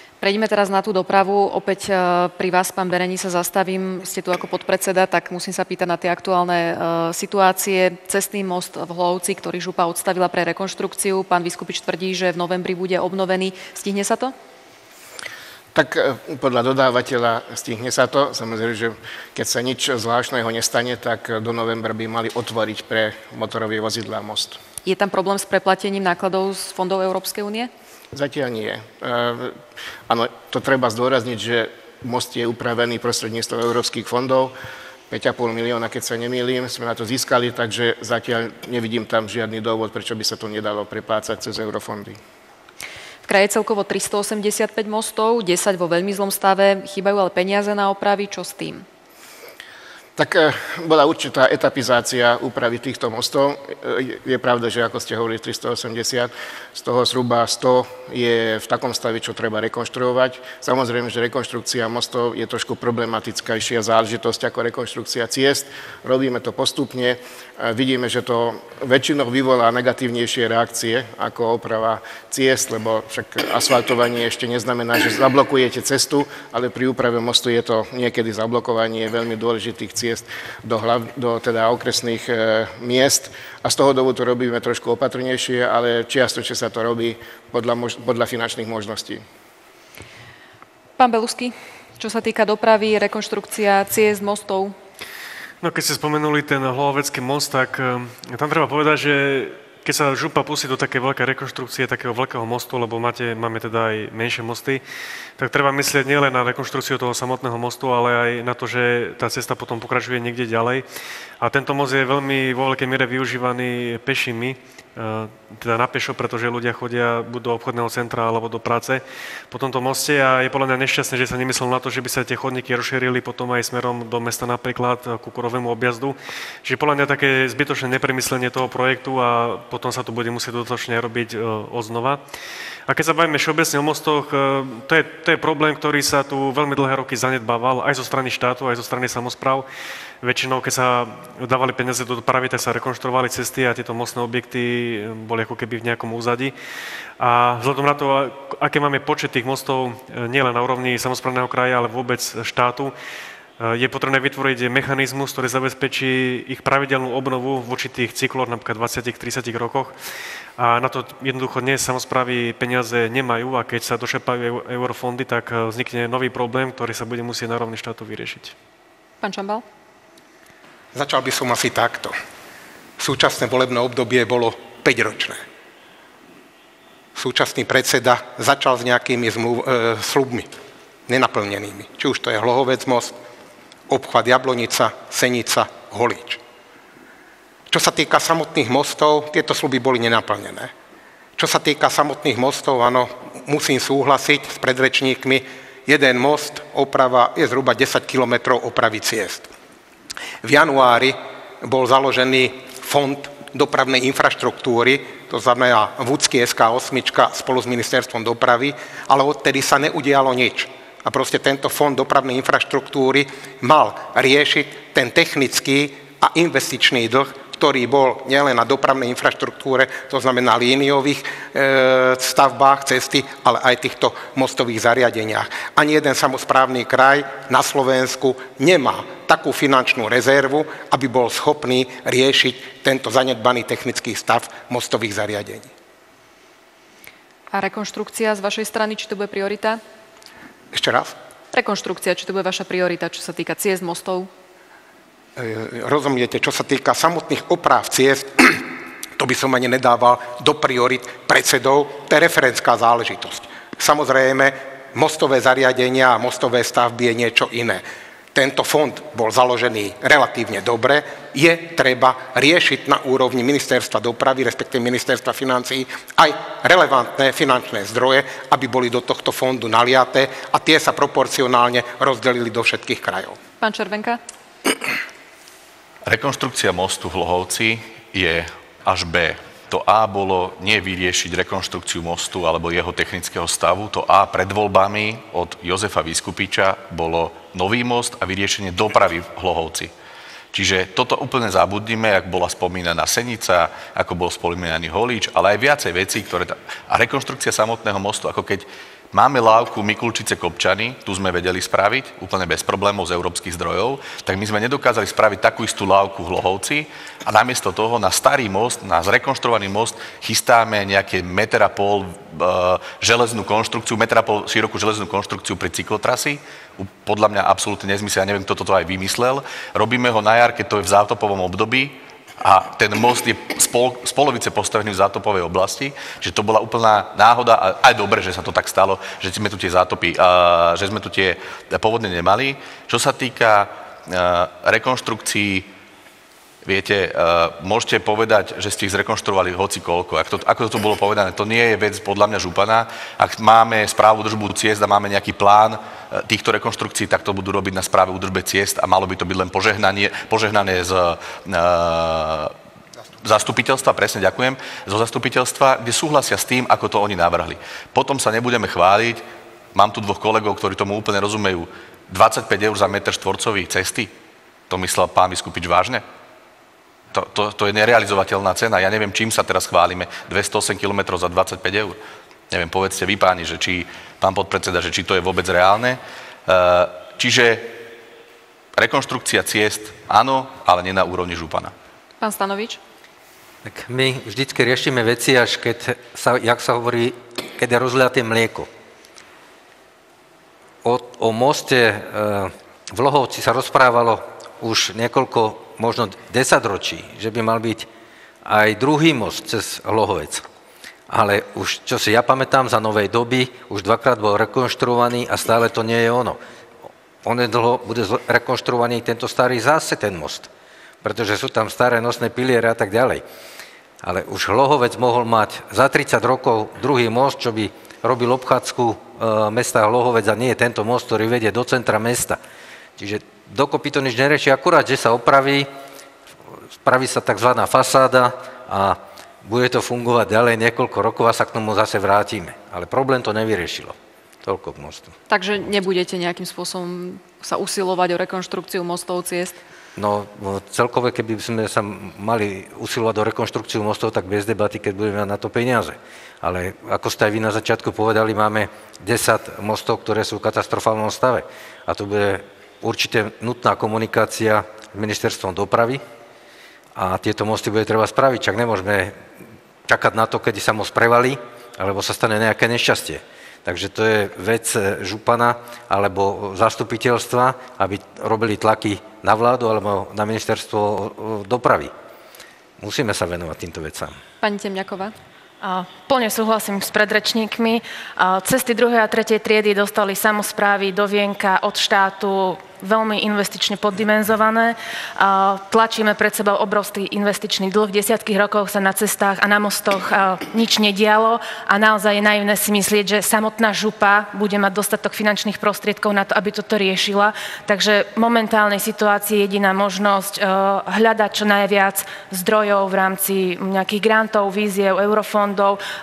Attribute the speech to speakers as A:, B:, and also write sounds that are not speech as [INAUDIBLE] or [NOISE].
A: Prejdeme teraz na tú dopravu. Opäť e, pri vás, pán Berení, sa zastavím. Ste tu ako podpredseda, tak musím sa pýtať na tie aktuálne e, situácie. Cestný most v Hlovci, ktorý župa odstavila pre rekonštrukciu. Pán Vyskupič tvrdí, že v novembri bude obnovený. Stihne sa to?
B: Tak e, podľa dodávateľa stihne sa to. Samozrejme, že keď sa nič zvláštneho nestane, tak do novembra by mali otvoriť pre motorové vozidlá most.
A: Je tam problém s preplatením nákladov z fondov Európskej únie?
B: Zatiaľ nie. Áno, to treba zdôrazniť, že most je upravený prostredníctvom európskych fondov. 5,5 milióna, keď sa nemýlim, sme na to získali, takže zatiaľ nevidím tam žiadny dôvod, prečo by sa to nedalo preplácať cez eurofondy.
A: V kraje celkovo 385 mostov, 10 vo veľmi zlom stave, chýbajú ale peniaze na opravy, čo s tým?
B: Tak e, bola určitá etapizácia úpravy týchto mostov. E, je pravda, že ako ste hovorili 380, z toho zhruba 100 je v takom stave, čo treba rekonštruovať. Samozrejme, že rekonštrukcia mostov je trošku problematickejšia záležitosť ako rekonštrukcia ciest. Robíme to postupne. Vidíme, že to väčšinou vyvolá negatívnejšie reakcie ako oprava ciest, lebo však asfaltovanie ešte neznamená, že zablokujete cestu, ale pri úprave mostu je to niekedy zablokovanie veľmi dôležitých ciest do, hlav, do teda okresných e, miest a z toho dôvodu to robíme trošku opatrnejšie, ale čiastočne sa to robí podľa, mož, podľa finančných možností.
A: Pán Belusky, čo sa týka dopravy, rekonštrukcia ciest, mostov,
C: No keď ste spomenuli ten hlavovecký most, tak um, tam treba povedať, že keď sa župa pustí do také veľké rekonštrukcie takého veľkého mostu, lebo máte, máme teda aj menšie mosty, tak treba myslieť nielen na rekonštrukciu toho samotného mostu, ale aj na to, že tá cesta potom pokračuje niekde ďalej. A tento most je veľmi vo veľkej miere využívaný pešimi, teda na pešo, pretože ľudia chodia buď do obchodného centra alebo do práce po tomto moste a je podľa mňa nešťastné, že sa nemyslel na to, že by sa tie chodníky rozšírili potom aj smerom do mesta napríklad ku korovému objazdu. Čiže podľa mňa také zbytočné nepremyslenie toho projektu a potom sa to bude musieť dodatočne robiť e, oznova. A keď sa bavíme všeobecne o mostoch, e, to je, to je problém, ktorý sa tu veľmi dlhé roky zanedbával aj zo strany štátu, aj zo strany samozpráv. Väčšinou, keď sa dávali peniaze do dopravy, tak sa rekonštruovali cesty a tieto mostné objekty boli ako keby v nejakom úzadí. A vzhľadom na to, aké máme počet tých mostov, e, nielen na úrovni samozprávneho kraja, ale vôbec štátu, e, je potrebné vytvoriť mechanizmus, ktorý zabezpečí ich pravidelnú obnovu v určitých cykloch, napríklad 20-30 rokoch. A na to jednoducho dnes samozprávy peniaze nemajú a keď sa došepajú eurofondy, tak e, vznikne nový problém, ktorý sa bude musieť na rovni štátu vyriešiť.
A: Pán Čambal?
D: Začal by som asi takto. Súčasné volebné obdobie bolo 5-ročné. Súčasný predseda začal s nejakými zmluv, e, slubmi nenaplnenými. Či už to je Hlohovec most, obchvat Jablonica, Senica, Holíč. Čo sa týka samotných mostov, tieto sluby boli nenaplnené. Čo sa týka samotných mostov, áno, musím súhlasiť s predrečníkmi, jeden most, oprava je zhruba 10 kilometrov opravy ciest. V januári bol založený fond dopravnej infraštruktúry, to znamená Vúcky SK8 spolu s ministerstvom dopravy, ale odtedy sa neudialo nič. A proste tento fond dopravnej infraštruktúry mal riešiť ten technický a investičný dlh, ktorý bol nielen na dopravnej infraštruktúre, to znamená líniových e, stavbách cesty, ale aj týchto mostových zariadeniach. Ani jeden samozprávny kraj na Slovensku nemá takú finančnú rezervu, aby bol schopný riešiť tento zanedbaný technický stav mostových zariadení.
A: A rekonštrukcia z vašej strany, či to bude priorita?
D: Ešte raz?
A: Rekonštrukcia, či to bude vaša priorita, čo sa týka ciest, mostov?
D: E, rozumiete, čo sa týka samotných oprav ciest, [CLEARS THROAT] to by som ani nedával do priorit predsedov, to je referenská záležitosť. Samozrejme, mostové zariadenia a mostové stavby je niečo iné. Tento fond bol založený relatívne dobre, je treba riešiť na úrovni ministerstva dopravy, respektíve ministerstva financií, aj relevantné finančné zdroje, aby boli do tohto fondu naliaté a tie sa proporcionálne rozdelili do všetkých krajov.
A: Pán Červenka? [CLEARS THROAT]
E: Rekonštrukcia mostu v Lohovci je až B. To A bolo nie vyriešiť rekonštrukciu mostu alebo jeho technického stavu. To A pred voľbami od Jozefa Vyskupiča bolo nový most a vyriešenie dopravy v Hlohovci. Čiže toto úplne zabudnime, ak bola spomínaná Senica, ako bol spomínaný Holíč, ale aj viacej vecí, ktoré... A rekonštrukcia samotného mostu, ako keď Máme lávku Mikulčice Kopčany, tu sme vedeli spraviť, úplne bez problémov z európskych zdrojov, tak my sme nedokázali spraviť takú istú lávku v Lohovci a namiesto toho na starý most, na zrekonštruovaný most chystáme nejaké meter a pol e, železnú konštrukciu, meter a pol širokú železnú konštrukciu pri cyklotrasy. Podľa mňa absolútne nezmysel, ja neviem, kto toto aj vymyslel. Robíme ho na jar, keď to je v zátopovom období, a ten most je spol, z postavený v zátopovej oblasti, že to bola úplná náhoda a aj dobre, že sa to tak stalo, že sme tu tie zátopy, že sme tu tie povodne nemali. Čo sa týka uh, rekonštrukcií Viete, uh, môžete povedať, že ste ich zrekonštruovali hoci koľko. Ak to, ako to bolo povedané, to nie je vec podľa mňa župana. Ak máme správu držbu ciest a máme nejaký plán uh, týchto rekonštrukcií, tak to budú robiť na správe údržbe ciest a malo by to byť len požehnanie, požehnané z uh, zastupiteľstva, presne ďakujem, zo zastupiteľstva, kde súhlasia s tým, ako to oni navrhli. Potom sa nebudeme chváliť, mám tu dvoch kolegov, ktorí tomu úplne rozumejú, 25 eur za meter štvorcový cesty, to myslel pán Vyskupič vážne? To, to, to je nerealizovateľná cena. Ja neviem, čím sa teraz chválime. 208 km za 25 eur. Neviem, povedzte vy páni, že či, pán podpredseda, že či to je vôbec reálne. E, čiže rekonštrukcia ciest áno, ale nie na úrovni župana.
A: Pán Stanovič?
F: Tak my vždycky riešime veci, až keď sa, jak sa hovorí, keď je rozliaté mlieko. O, o moste e, v Lohovci sa rozprávalo už niekoľko možno 10 ročí, že by mal byť aj druhý most cez Hlohovec. Ale už, čo si ja pamätám, za novej doby už dvakrát bol rekonštruovaný a stále to nie je ono. On je dlho bude rekonštruovaný tento starý zase ten most, pretože sú tam staré nosné piliere a tak ďalej. Ale už Hlohovec mohol mať za 30 rokov druhý most, čo by robil obchádzku e, mesta Hlohovec a nie je tento most, ktorý vedie do centra mesta. Čiže dokopy to nič nerieši, akurát, že sa opraví, spraví sa tzv. fasáda a bude to fungovať ďalej niekoľko rokov a sa k tomu zase vrátime. Ale problém to nevyriešilo. Toľko k mostu.
A: Takže nebudete nejakým spôsobom sa usilovať o rekonštrukciu mostov, ciest?
F: No, celkové, keby sme sa mali usilovať o rekonštrukciu mostov, tak bez debaty, keď budeme mať na to peniaze. Ale ako ste aj vy na začiatku povedali, máme 10 mostov, ktoré sú v katastrofálnom stave. A to bude určite nutná komunikácia s ministerstvom dopravy a tieto mosty bude treba spraviť, čak nemôžeme čakať na to, kedy sa most prevalí, alebo sa stane nejaké nešťastie. Takže to je vec župana alebo zastupiteľstva, aby robili tlaky na vládu alebo na ministerstvo dopravy. Musíme sa venovať týmto vecám.
A: Pani Temňaková.
G: Plne súhlasím s predrečníkmi. Cesty druhej a tretej triedy dostali samozprávy do vienka od štátu veľmi investične poddimenzované. Tlačíme pred sebou obrovský investičný dlh. V desiatkých rokoch sa na cestách a na mostoch nič nedialo a naozaj je naivné si myslieť, že samotná župa bude mať dostatok finančných prostriedkov na to, aby toto riešila. Takže v momentálnej situácii je jediná možnosť hľadať čo najviac zdrojov v rámci nejakých grantov, víziev, eurofondov,